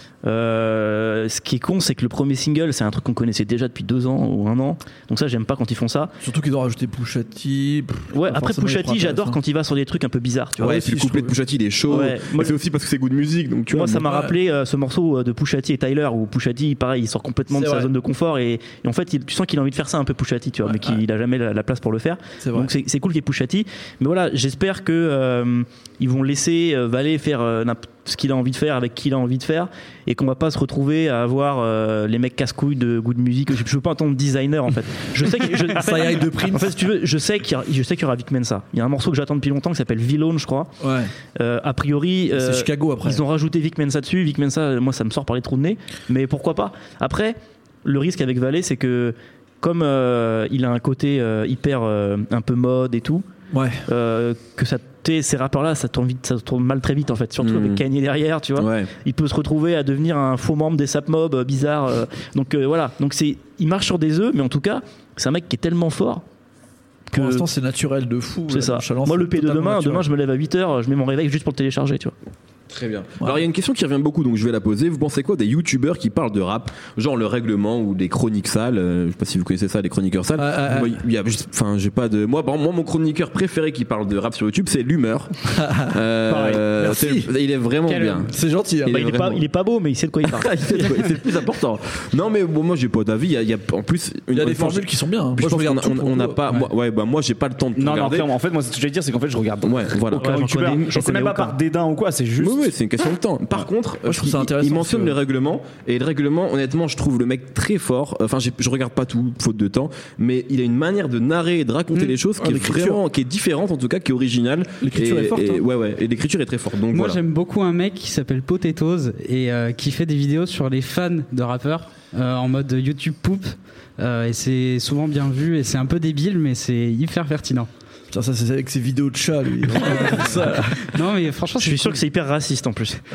Euh, ce qui est con, c'est que le premier single, c'est un truc qu'on connaissait déjà depuis deux ans ou un an. Donc ça, j'aime pas quand ils font ça. Surtout qu'ils ont rajouté Pouchati. Ouais, après Pushati, j'adore quand il va sur des trucs un peu bizarres, tu vois. Ouais, et puis si, le je couplet de trouve. Pushati, il est chaud. Ouais, Mais moi, c'est aussi parce que c'est goût de musique, donc tu Moi, vois. ça bon. m'a ouais. rappelé euh, ce morceau euh, de Pushati et Tyler où Pushati, pareil, il sort complètement de C'est sa vrai. zone de confort et, et en fait, il- tu sens qu'il a envie de faire ça un peu Pushati, tu vois, Ouais, mais qu'il a jamais la, la place pour le faire. C'est vrai. Donc c'est c'est cool qu'il y ait Pushati, mais voilà, j'espère que euh, ils vont laisser euh, Valet faire euh, n'importe- ce qu'il a envie de faire avec qui il a envie de faire et qu'on va pas se retrouver à avoir euh, les mecs casse couilles de goût de musique. Je, je veux pas entendre designer en fait. Je sais que je, en fait, Ça y est, de Prince. en fait, si tu veux, je sais qu'il y, aura- je sais qu'il y aura Vic Mensa. Il y a un morceau que j'attends depuis longtemps qui s'appelle Vilone, je crois. ouais. Euh, a priori, euh, C'est Chicago après. ils ont rajouté Vic Mensa dessus. Vic Mensa, moi, ça me sort par les trous de nez. Mais pourquoi pas Après, le risque avec Valet, c'est que comme euh, il a un côté euh, hyper euh, un peu mode et tout, Ouais. euh, que ça, t'es- ces rappeurs-là, ça tourne vite, ça tourne mal très vite en fait. Surtout Mhm. Hmm. avec Kanye derrière, tu vois. Ouais. Il peut se retrouver à devenir un faux membre des Sap Mob euh, bizarre. euh. donc euh, voilà. Donc c'est, il marche sur des œufs, mais en tout cas, c'est un mec qui est tellement fort. Pour que- l'instant, c'est naturel de fou. c'est la ça. nonchalance, Moi, le c'est P de totalement demain, naturel. demain, je me lève à 8h, je mets mon réveil juste pour le télécharger, tu vois. Très bien. Alors il y a une question qui revient beaucoup, donc je vais la poser. Vous pensez quoi des youtubeurs qui parlent de rap, genre le règlement ou des chroniques sales euh, Je sais pas si vous connaissez ça, les chroniqueurs sales. Ah, ah, ah. Moi, il y a- je- enfin, j'ai pas de. Moi, par exemple, moi, mon chroniqueur préféré qui parle de rap sur YouTube, c'est l'humeur. Euh, Pareil. c'est- Merci. Il est vraiment Quel bien. homme. C'est gentil. hein. Il Bah, est il, est pas, vraiment- il est pas beau, mais il sait de quoi il parle. Ah, il sait de quoi- c'est le plus important. Non, mais bon, moi, j'ai pas d'avis. Il y a- il y, a en plus une Il y a une des fois, formules qui sont bien. hein. je Moi, pense trouve qu'on que tout on- on n'a propos- pas. Ouais. Moi, ouais, bah moi, j'ai pas le temps de tout Non, non, regarder. clairement. En fait, moi, ce que je vais dire, c'est qu'en fait, je regarde. Ouais, voilà. Aucun, Aucun j'en youtubeur. connais- Et j'en c'est même connais pas par dédain ou quoi, c'est juste. Oui, oui, c'est une question de temps. Par contre, Moi, je trouve ça il- intéressant il mentionne parce le que- règlement. Et le règlement, honnêtement, je trouve le mec très fort. Enfin, j'ai- je regarde pas tout, faute de temps. Mais il a une manière de narrer et de raconter les choses qui, Ah, est l'écriture. vraiment, qui est différente, en tout cas, qui est originale. L'écriture Et- est forte, et- hein. Ouais, ouais. Et l'écriture est très forte. Donc Moi voilà. j'aime beaucoup un mec qui s'appelle Potatoes et euh, qui fait des vidéos sur les fans de rappeurs euh, en mode YouTube poop. Euh, et c'est souvent bien vu et c'est un peu débile mais c'est hyper pertinent. Putain, ça, c'est avec ses vidéos de chat, lui. Non mais franchement Je suis sûr que c'est hyper raciste en plus.